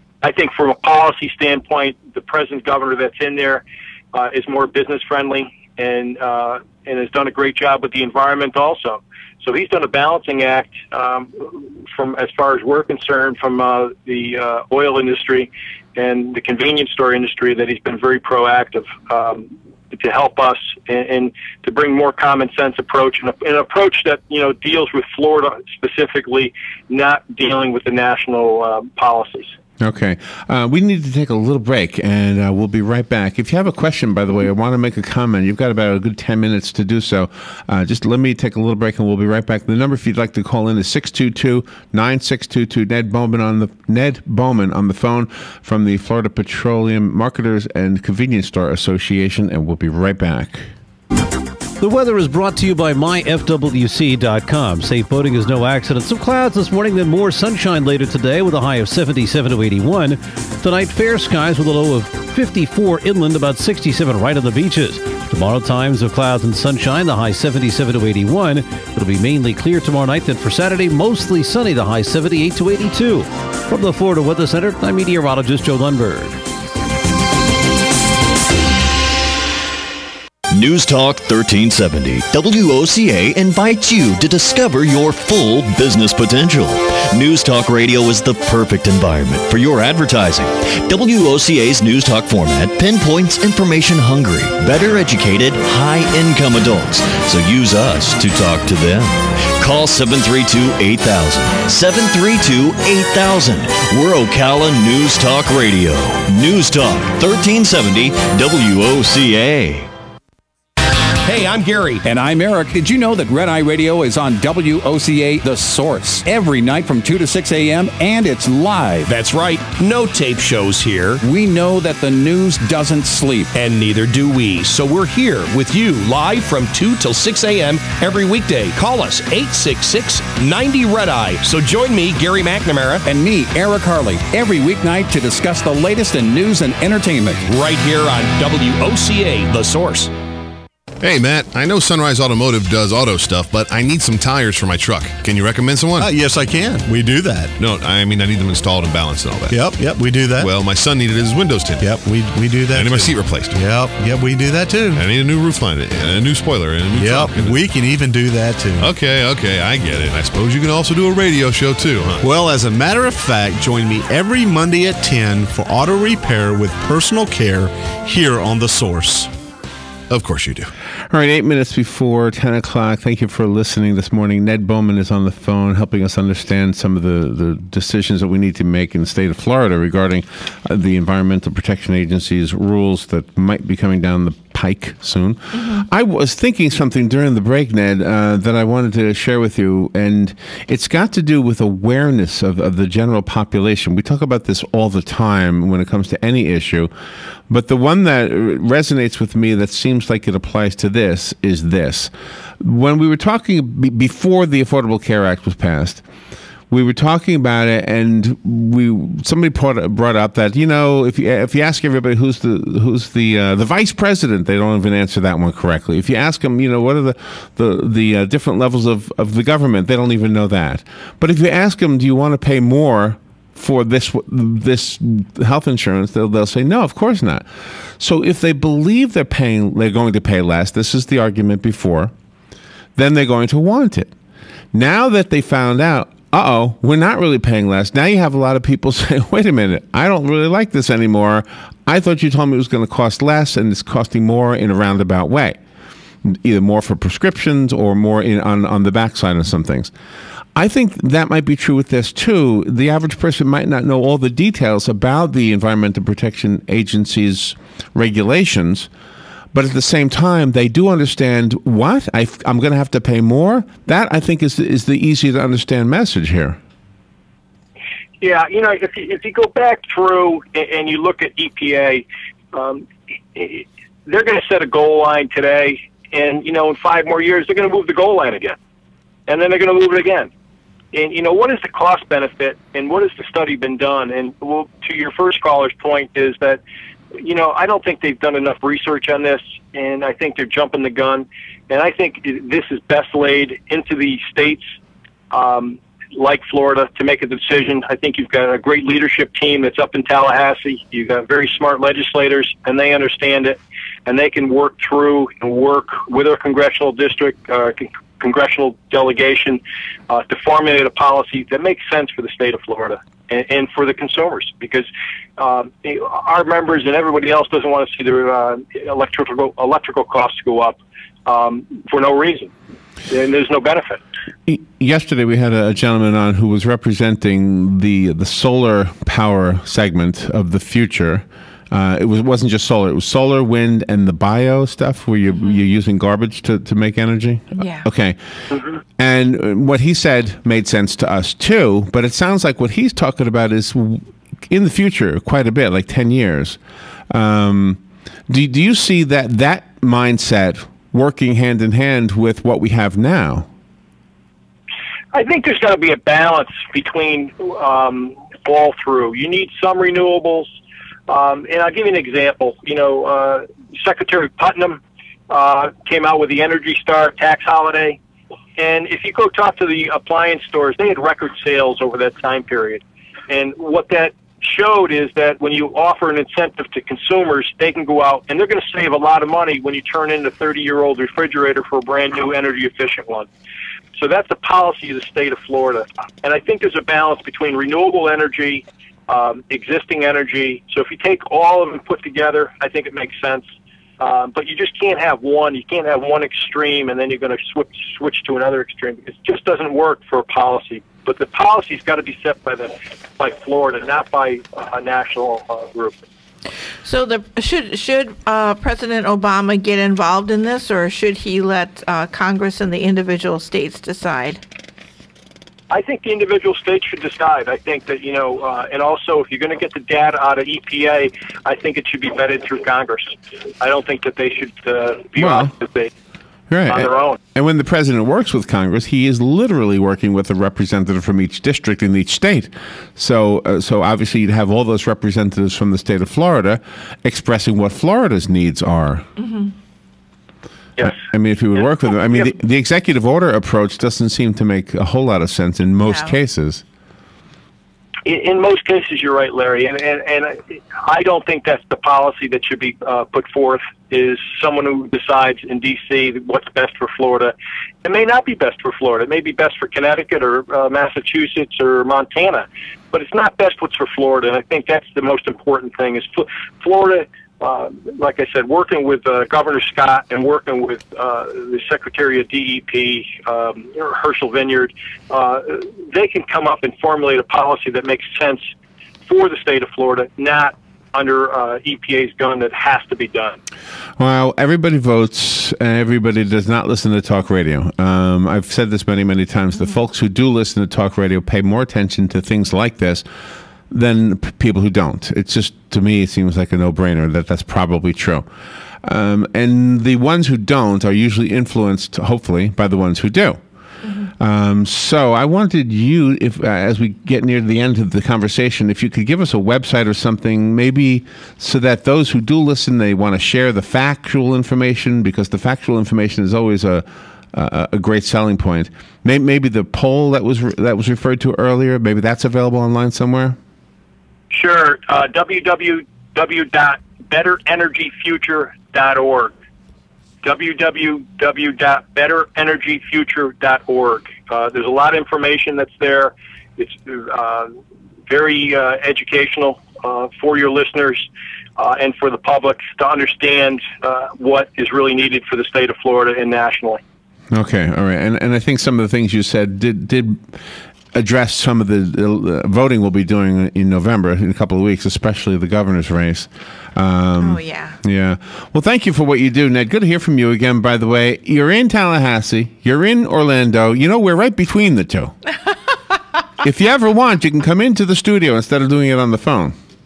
I think from a policy standpoint, the present governor that's in there uh, is more business friendly and, uh, and has done a great job with the environment also. So he's done a balancing act um, from, as far as we're concerned, from uh, the uh, oil industry and the convenience store industry that he's been very proactive um, to help us and, and, to bring more common sense approach and an approach that you know deals with Florida specifically, not dealing with the national uh, policies. Okay. Uh, we need to take a little break and uh, we'll be right back. If you have a question, by the way, I want to make a comment, you've got about a good 10 minutes to do so. Uh, just let me take a little break and we'll be right back. The number, if you'd like to call in, is 622 9622. Ned Bowman on the Ned Bowman on the phone from the Florida Petroleum Marketers and Convenience Store Association, and we'll be right back. The weather is brought to you by myfwc.com. Safe boating is no accident. Some clouds this morning, then more sunshine later today with a high of 77 to 81. Tonight, fair skies with a low of 54 inland, about 67 right on the beaches. Tomorrow, times of clouds and sunshine, the high 77 to 81. It'll be mainly clear tomorrow night. Then for Saturday, mostly sunny, the high 78 to 82. From the Florida Weather Center, I'm meteorologist Joe Lundberg. News Talk 1370. WOCA invites you to discover your full business potential. News Talk Radio is the perfect environment for your advertising. WOCA's News Talk format pinpoints information hungry, better educated, high income adults. So use us to talk to them. Call 732 8000. 732 8000. We're Ocala News Talk Radio. News Talk 1370 WOCA. Hey, I'm Gary. And I'm Eric. Did you know that Red Eye Radio is on WOCA The Source every night from 2 to 6 a.m. and it's live? That's right. No tape shows here. We know that the news doesn't sleep. And neither do we. So we're here with you live from 2 till 6 a.m. every weekday. Call us 866 90 Red Eye. So join me, Gary McNamara. And me, Eric Harley, every weeknight to discuss the latest in news and entertainment. Right here on WOCA The Source. Hey, Matt, I know Sunrise Automotive does auto stuff, but I need some tires for my truck. Can you recommend someone? Uh, yes, I can. We do that. No, I mean, I need them installed and balanced and all that. Yep, yep, we do that. Well, my son needed his windows tinted. Yep, we, we do that. I need my seat replaced. Yep, yep, we do that too. I need a new roof line, and a new spoiler, and a new Yep, trunk, we can even do that too. Okay, okay, I get it. I suppose you can also do a radio show too, huh? Well, as a matter of fact, join me every Monday at 10 for auto repair with personal care here on The Source. Of course you do. All right, eight minutes before 10 o'clock. Thank you for listening this morning. Ned Bowman is on the phone helping us understand some of the, the decisions that we need to make in the state of Florida regarding uh, the Environmental Protection Agency's rules that might be coming down the pike soon. Mm-hmm. I was thinking something during the break, Ned, uh, that I wanted to share with you, and it's got to do with awareness of, of the general population. We talk about this all the time when it comes to any issue, but the one that resonates with me that seems like it applies to this is this. When we were talking b- before the Affordable Care Act was passed, we were talking about it, and we somebody brought, up that you know if you if you ask everybody who's the who's the uh, the vice president, they don't even answer that one correctly. If you ask them, you know what are the the the uh, different levels of of the government, they don't even know that. But if you ask them, do you want to pay more? For this this health insurance, they'll they'll say no, of course not. So if they believe they're paying, they're going to pay less. This is the argument before. Then they're going to want it. Now that they found out, uh oh, we're not really paying less. Now you have a lot of people say, wait a minute, I don't really like this anymore. I thought you told me it was going to cost less, and it's costing more in a roundabout way. Either more for prescriptions or more in, on, on the backside of some things. I think that might be true with this too. The average person might not know all the details about the Environmental Protection Agency's regulations, but at the same time, they do understand what I, am going to have to pay more. That I think is is the easy to understand message here. Yeah, you know, if you, if you go back through and, you look at EPA, um, they're going to set a goal line today, and you know, in five more years, they're going to move the goal line again, and then they're going to move it again. And you know, what is the cost benefit, and what has the study been done? And well, to your first caller's point, is that you know, I don't think they've done enough research on this, and I think they're jumping the gun. And I think this is best laid into the states, um, like Florida, to make a decision. I think you've got a great leadership team that's up in Tallahassee. You've got very smart legislators, and they understand it, and they can work through and work with our congressional district, uh, congressional delegation, uh, to formulate a policy that makes sense for the state of Florida and, and for the consumers because um, our members and everybody else doesn't want to see their uh, electrical electrical costs go up um, for no reason, and there's no benefit. Yesterday, we had a gentleman on who was representing the the solar power segment of the future. Uh, it was wasn't just solar; it was solar, wind, and the bio stuff, where you you're using garbage to, to make energy. Yeah. Okay. And uh, what he said made sense to us too, but it sounds like what he's talking about is in the future, quite a bit, like ten years. Um, do do you see that that mindset working hand in hand with what we have now? I think there's got to be a balance between um, all through. You need some renewables, um, and I'll give you an example. You know, uh, Secretary Putnam uh, came out with the Energy Star tax holiday, and if you go talk to the appliance stores, they had record sales over that time period. And what that showed is that when you offer an incentive to consumers, they can go out and they're going to save a lot of money when you turn in a 30 year old refrigerator for a brand new energy efficient one. So that's the policy of the state of Florida. And I think there's a balance between renewable energy, um, existing energy. So if you take all of them put together, I think it makes sense. Um, but you just can't have one. You can't have one extreme and then you're going to switch switch to another extreme. It just doesn't work for a policy. But the policy's got to be set by the by Florida, not by a national uh, group. So the should should uh, President Obama get involved in this, or should he let uh, Congress and the individual states decide? I think the individual states should decide. I think that you know, uh, and also if you're going to get the data out of EPA, I think it should be vetted through Congress. I don't think that they should uh, be Well, on the debate Right. on their own. and when the president works with Congress, he is literally working with a representative from each district in each state. So, uh, so obviously, you'd have all those representatives from the state of Florida expressing what Florida's needs are. Mm-hmm. Yes. I mean, if he would work with them, I mean, the, the executive order approach doesn't seem to make a whole lot of sense in most No. cases. In, in most cases, you're right, Larry, and, and and I don't think that's the policy that should be uh, put forth. Is someone who decides in D.C. what's best for Florida? It may not be best for Florida. It may be best for Connecticut or uh, Massachusetts or Montana, but it's not best what's for Florida. And I think that's the most important thing. Is Florida. Uh, like I said, working with uh, Governor Scott and working with uh, the Secretary of DEP, um, Herschel Vinyard, uh, they can come up and formulate a policy that makes sense for the state of Florida, not under uh, EPA's gun that has to be done. Well, everybody votes, and everybody does not listen to talk radio. Um, I've said this many, many times. The folks who do listen to talk radio pay more attention to things like this than people who don't. It's just, to me, it seems like a no brainer that that's probably true. Um, and the ones who don't are usually influenced, hopefully, by the ones who do. Um, so I wanted you, if uh, as we get near the end of the conversation, if you could give us a website or something, maybe so that those who do listen, they want to share the factual information because the factual information is always a a, a great selling point. May- Maybe the poll that was re- that was referred to earlier, maybe that's available online somewhere. Sure. Uh, www.betterenergyfuture.org. www.betterenergyfuture.org. Uh, there's a lot of information that's there. It's uh, very uh, educational uh, for your listeners uh, and for the public to understand uh, what is really needed for the state of Florida and nationally. Okay, all right, and and I think some of the things you said did did address some of the uh, voting we'll be doing in November in a couple of weeks, especially the governor's race. Um, Oh, yeah. yeah. Well, thank you for what you do, Ned. Good to hear from you again. By the way, you're in Tallahassee, you're in Orlando. You know, we're right between the two. if you ever want, you can come into the studio instead of doing it on the phone.